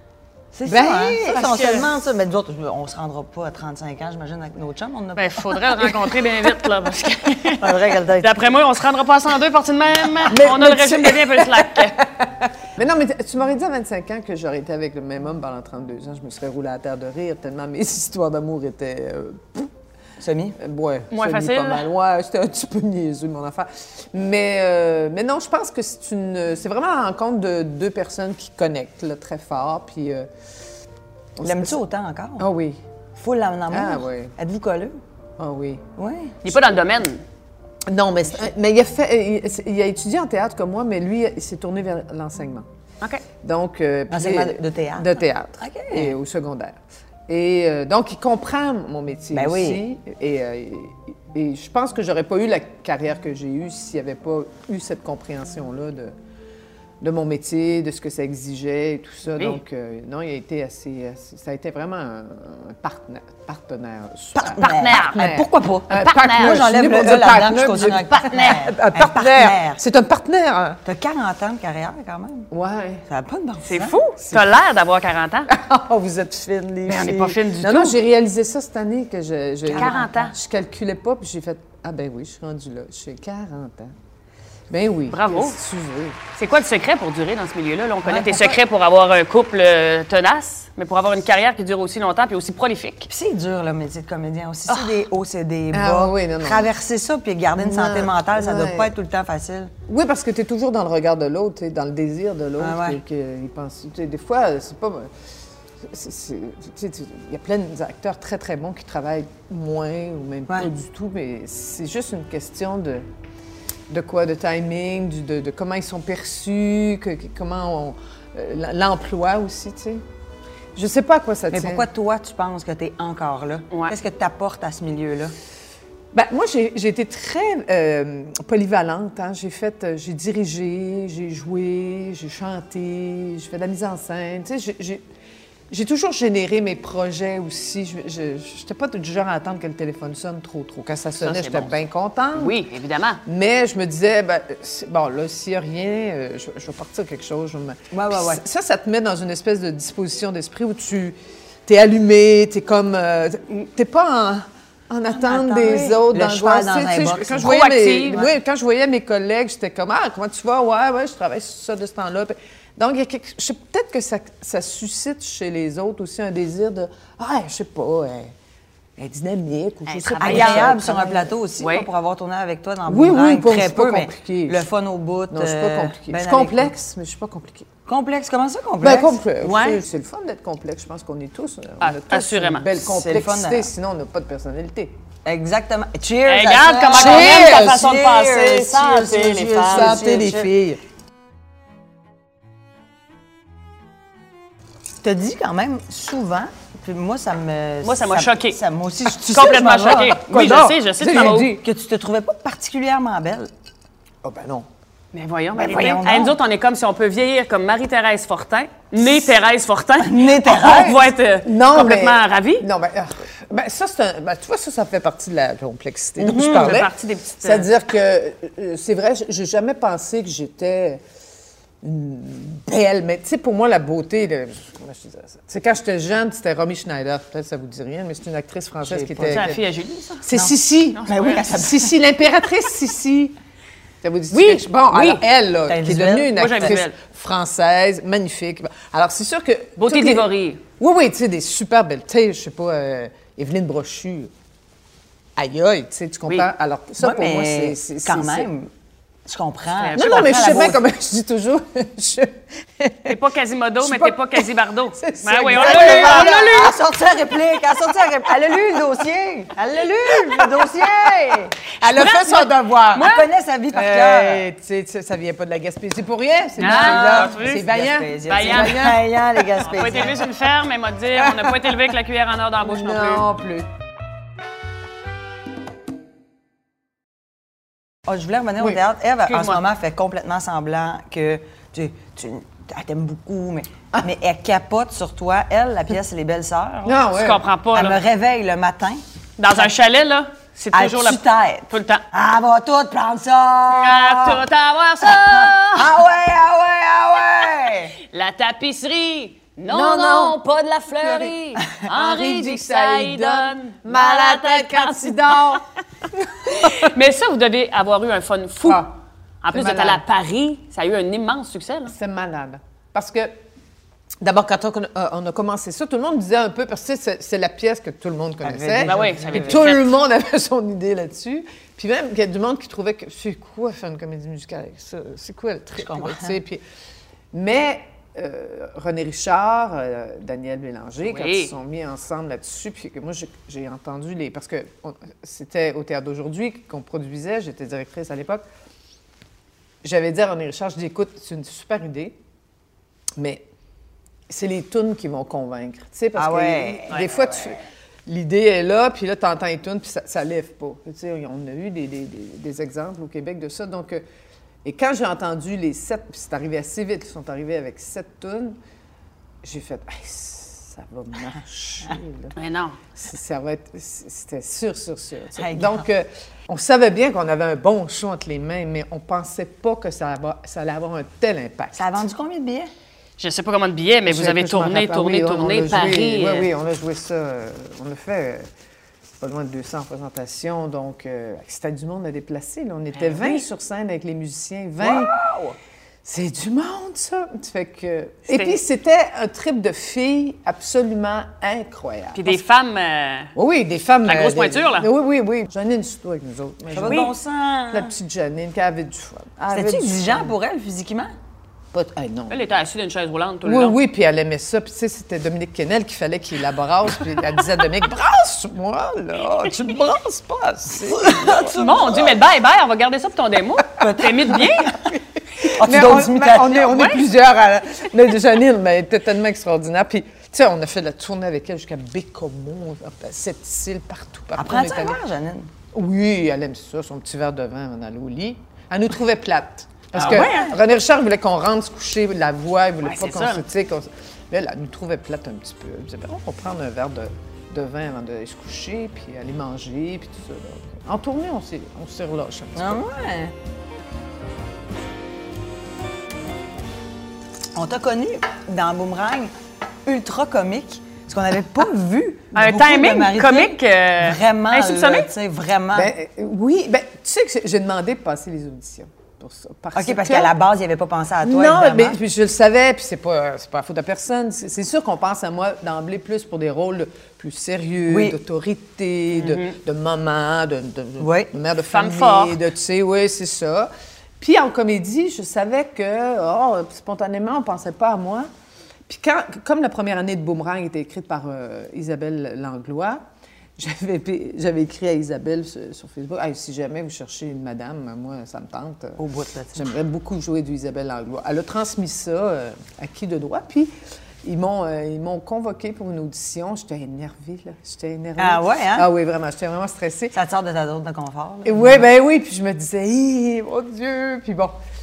C'est Ben, ça, hein? Ça, parce c'est que- seulement ça. Mais nous autres, on se rendra pas à 35 ans, j'imagine, avec nos chums. On n'a Ben, faudrait le rencontrer bien vite, là, parce que. pas vrai qu'elle t'a- D'après moi, on se rendra pas à 102 parties de même. Mais- on a mais le tu- régime de vie un peu slack. Mais non, mais t- tu m'aurais dit à 25 ans que j'aurais été avec le même homme pendant 32 ans, je me serais roulée à terre de rire tellement mes histoires d'amour étaient. euh, Semi. Euh, Ouais, Moins ça lit facile. Pas mal. Ouais, c'était un petit peu niaiseux, mon affaire. Mais, euh, mais non, je pense que c'est une, c'est vraiment la rencontre de deux personnes qui connectent là, très fort. Puis. euh, on L'aimes-tu s'est- autant encore? Ah oui, Full en amour? Ah, oui. Êtes-vous colleux? ah oui. Oui. Il est pas dans le domaine. Non, mais, c'est un- mais il, a fait, il, c'est- il a étudié en théâtre comme moi, mais lui, il s'est tourné vers l'enseignement. OK. Donc, euh, puis- Enseignement de- de théâtre. De théâtre. OK. Et au secondaire. Et euh, donc, il comprend mon métier Ben aussi. Et, euh, et- et je pense que j'aurais pas eu la carrière que j'ai eue s'il n'y avait pas eu cette compréhension-là de, de mon métier, de ce que ça exigeait et tout ça. Oui. Donc, euh, non, il a été assez, assez- Ça a été vraiment un, un partena- partenaire. super. Partenaire. Partenaire. Mais Pourquoi pas? Moi, Un j'enlève partenaire. Je suis le venue E pour dire là-dedans, puis partner, je continue puis avec partner. Un partenaire. C'est un partenaire. hein. T'as 40 ans de carrière, quand même. Ouais. Ça n'a pas de bon C'est fou. T'as l'air d'avoir 40 ans. Oh, vous êtes fines, les Mais on filles. n'est pas fine du Non, tout. non, j'ai réalisé ça cette année que je. je- 40 ans. Je calculais pas, puis j'ai fait Ah, ben oui, je suis rendue là. J'ai 40 ans. Ben oui. Bravo. qu'est-ce que tu veux? C'est quoi le secret pour durer dans ce milieu-là? Là, on connaît Ouais, tes pourquoi? secrets pour avoir un couple euh, tenace, mais pour avoir une carrière qui dure aussi longtemps puis aussi prolifique. Puis c'est dur, le métier de comédien aussi. C'est des hauts, c'est des Ah, bas. oui, non, non. Traverser ça puis garder une santé Non, mentale, ça ne ouais. doit pas être tout le temps facile. Oui, parce que tu es toujours dans le regard de l'autre, t'es dans le désir de l'autre. Ah ouais. et que- il pense, tu sais, des fois, c'est pas. c'est- c'est- tu sais, tu- Il y a plein d'acteurs très, très bons qui travaillent moins ou même pas Ouais. du tout, mais c'est juste une question de. De quoi? De timing, du- de, de comment ils sont perçus, que- que- comment on. euh, L'emploi aussi, tu sais. Je sais pas à quoi ça Mais tient. pourquoi toi, tu penses que tu es encore là? Ouais. Qu'est-ce que tu apportes à ce milieu-là? Ben, moi, j'ai j'ai été très euh, polyvalente. hein. J'ai fait, euh, j'ai dirigé, j'ai joué, j'ai chanté, j'ai fait de la mise en scène. Tu sais, j'ai- j'ai- j'ai toujours généré mes projets aussi. Je n'étais pas du genre à attendre que le téléphone sonne trop, trop. Quand ça sonnait, c'est j'étais bon, bien contente. Oui, évidemment. Mais je me disais, ben, c'est- bon, là, s'il n'y a rien, euh, je, je vais partir quelque chose. je vais me- ouais, Puis ouais. ça- Ça, ça te met dans une espèce de disposition d'esprit où tu es allumé, tu es comme. tu t'es pas en, en attente attente, des oui. autres, Le cheval dans angoissé, un tu sais, box, quand, je ouais. voyais mes, Proactive. oui, quand je voyais mes collègues, j'étais comme, ah, comment tu vas? Ouais, ouais, je travaille sur ça de ce temps-là. Puis- Donc, il y a quelque- je sais peut-être que ça, ça suscite chez les autres aussi un désir de, ah, je sais pas, elle- elle est dynamique ou je Elle sais Ah, pas. travaille Agréable Agréable Elle sur un travaille. plateau aussi, Oui. pas pour avoir tourné avec toi dans Oui, Boomerang, oui, pas- très c'est pas peu, mais compliqué. le fun au bout. Non, je suis pas euh, compliquée. ben je suis avec- complexe, mais je suis pas compliquée. Complexe, comment ça, complexe? Ben, complexe. Ouais. C'est- C'est le fun d'être complexe. Je pense qu'on est tous. euh, On Ah, a tous assurément. Une belle C'est le fun, complexité, euh, hein. sinon on n'a pas de personnalité. Exactement. Cheers! Hey, à regarde ça. comment on aime ta façon de penser. Cheers, Santé, cheers, les cheers, femmes. cheers, Santé les cheers. filles. te dis quand même souvent, puis moi, ça me. Moi, ça m'a choquée. Ça m'a aussi. tu sais, complètement je m'en vais. choquée. Quoi Oui, je donc? sais, je sais, Tu tu m'en vas où? j'ai dit Que tu te trouvais pas particulièrement belle. Ah, ben non. Mais voyons, Valérie. voyons Hey, donc. nous autres, on est comme si on peut vieillir comme Marie-Thérèse Fortin, née Thérèse Fortin. Née Thérèse. On va être euh, Non, complètement mais- ravis. Non, ben, ah, ben, ça, c'est un- ben, tu vois, ça, ça fait partie de la complexité dont je parlais. fait partie des petites, euh, C'est-à-dire que, euh, c'est vrai, j- j'ai jamais pensé que j'étais une belle, mais tu sais, pour moi, la beauté, là, comment je disais ça? Tu sais, quand j'étais jeune, c'était Romy Schneider, peut-être ça vous dit rien, mais c'est une actrice française J'ai qui pas était... C'est la fille à Julie, ça. C'est Sissi. c'est Ben oui, vrai. elle s'appelle- Sissi, l'impératrice Sissi. Ça vous dit Oui, quelque chose? Bon, oui. alors elle, là, T'as un qui est visuel. devenue une Moi, j'ai un actrice visuel. française, magnifique. Bon, Alors, c'est sûr que... Beauté toutes les- dévorée. Oui, oui, tu sais, des super belles. Tu sais, je sais pas, euh, Evelyne Brochu. Aïe, aïe, tu sais, tu comprends? Oui. Alors, ça, Ouais, pour moi, mais c'est... c'est- Quand c'est- même. Je comprends. C'est- Non, Je non, mais je comprends sais la bien, beauté. comme je dis toujours, je- T'es pas Quasimodo, suis mais pas- t'es pas Quasibardo. C'est Ben ça, oui, on Elle l'a lu, on l'a lu. a sorti la réplique, elle a sorti la réplique. Elle a lu le dossier. Elle l'a lu, le dossier. Elle a fait son devoir. Elle connaît sa vie par Euh, cœur. Hey, tu sais, tu sais, ça vient pas de la Gaspésie pour rien. C'est c'est Ah, tu là, vois, c'est vaillant. Gaspésienne. Vaillant. C'est Vaillant, les On n'a pas été Gaspésiens. élevé sur une ferme, elle m'a dit, on n'a pas été élevé avec la cuillère en or dans la bouche non, plus. Non plus. Ah, je voulais revenir au Oui. théâtre. Eve, en ce Excuse-moi. moment, fait complètement semblant que tu, tu elle t'aime beaucoup, mais, Ah. mais elle capote sur toi. Elle, la pièce Les Belles Sœurs, là, Non, Tu ouais. comprends pas, elle là. me réveille le matin, Dans un chalet, là, c'est Ah, elle toujours la... tue-tête. Tout le temps. Elle va tout prendre ça! À tout avoir ça! Ah ouais, ah ouais, ah ouais! La tapisserie! Non, non, Non, non. pas de la fleurie! Henri dit que ça y donne mal à la tête quand il dort. Mais ça, vous devez avoir eu un fun fou. Ah, en plus, vous êtes malade. allé à Paris, ça a eu un immense succès, là. C'est malade. Parce que, d'abord, quand on, euh, on a commencé ça, tout le monde disait un peu, parce que tu sais, c'est- c'est la pièce que tout le monde connaissait. déjà Ben oui, ça avait Et été tout fait. le monde avait son idée là-dessus. Puis même, il y a du monde qui trouvait que c'est quoi faire une comédie musicale avec ça? C'est quoi le truc? comprends. tu sais, puis- mais euh, René Richard, euh, Daniel Bélanger, quand Oui. ils se sont mis ensemble là-dessus, puis que moi, j'ai- j'ai entendu les... Parce que on- c'était au Théâtre d'aujourd'hui qu'on produisait, j'étais directrice à l'époque. J'avais dit à René Richard, je dis, écoute, c'est une super idée, mais c'est les tunes qui vont convaincre. Tu sais, parce Ah que ouais. les- des fois, tu- l'idée est là, puis là, t'entends les tunes, puis ça, ça lève pas. Tu sais, on a eu des, des- des- des exemples au Québec de ça. Donc, euh, et quand j'ai entendu les sept, puis c'est arrivé assez vite, ils sont arrivés avec sept tunes, j'ai fait, Hey, ça va marcher, là. Mais non. C- ça va être, c- c'était sûr, sûr, sûr. tu sais. Hey, Donc, euh, on savait bien qu'on avait un bon show entre les mains, mais on pensait pas que ça, va- ça allait avoir un tel impact. Ça a vendu combien de billets? Je sais pas combien de billets, mais vous Je- avez que je m'en tourné, rappelle. tourné, Oui, on- on tourné, a joué- Paris. Oui, euh, oui, on a joué ça. euh, On a fait euh, pas loin de 200 représentations. Donc, euh, c'était du monde à déplacer. Ben là. On était 20 sur scène avec les musiciens. 20. C'est du monde, ça. Tu fais que... Et C'était- puis, c'était un trip de filles absolument incroyable. Puis des femmes. euh, Oui, oui, des femmes. La euh, grosse des- pointure, là. Oui, oui, oui. Janine Souto avec nous autres. Mais Ça va de Janine- bon sens. La petite Janine qui avait du fun. Ah, Elle C'était-tu avait du exigeant fun. pour elle physiquement? Pas... Ah, non. Elle était assise d'une chaise roulante tout le Oui, long. oui, puis elle aimait ça. Puis tu sais, c'était Dominique Kennel qu'il fallait qu'il la brasse. Puis elle disait à Dominique, brasse-moi, là, tu me brasses pas assez. Mon Dieu, mais bye bye, on va garder ça pour ton démo. T'imites bien. Ah, tu Mais donnes on, des mais imitations. on est, on est plusieurs à la... Mais Janine, mais elle était tellement extraordinaire. Puis, tu sais, on a fait la tournée avec elle jusqu'à Bécomo, à Sept-Îles, partout, partout. on est Apprends-tu à allé. voir, Janine? Oui, elle aime ça, son petit verre de vin avant d'aller au lit. Elle nous trouvait plate. Parce Ah que ouais, hein? René Richard voulait qu'on rentre se coucher, la voix, il voulait Ouais, pas c'est qu'on ça. se. tu sais, qu'on se- Là, elle nous trouvait plate un petit peu. Elle disait, Ben, on va prendre un verre de, de vin avant d'aller se coucher, puis aller manger, puis tout ça. Donc, en tournée, on s'est on s'est relâché un petit Ah peu. ouais? On t'a connu dans Boomerang ultra comique, ce qu'on n'avait pas vu. Un beaucoup de timing Marie-Thé. comique, euh, vraiment. insoupçonné. là, tu sais, vraiment. Ben, euh, oui, ben, tu sais que j'ai- j'ai demandé de passer les auditions pour ça. OK, parce qu'à la base, il n'avait pas pensé à toi. Non, évidemment. mais puis je le savais, puis c'est pas, c'est pas la faute à personne. C'est c'est sûr qu'on pense à moi d'emblée plus pour des rôles plus sérieux, Oui. Mm-hmm. d'autorité, de, de maman, de, de- de- Oui. de mère de Femme famille, forte. de tu sais, oui, c'est ça. Puis en comédie, je savais que oh, spontanément, on pensait pas à moi. Puis quand, comme la première année de Boomerang était écrite par euh, Isabelle Langlois, j'avais j'avais écrit à Isabelle sur, sur Facebook, Ah, si jamais vous cherchez une madame, moi, ça me tente. Au bout, là, tu sais. J'aimerais beaucoup jouer du Isabelle Langlois. Elle a transmis ça euh, à qui de droit, puis ils m'ont euh, ils m'ont convoqué pour une audition. J'étais énervée, là. J'étais énervée. Ah ouais, hein? Ah oui, vraiment. J'étais vraiment stressée. Ça te sort de ta zone de confort. là. Et ouais, ben oui, puis je me disais, Hi, mon Dieu, puis bon.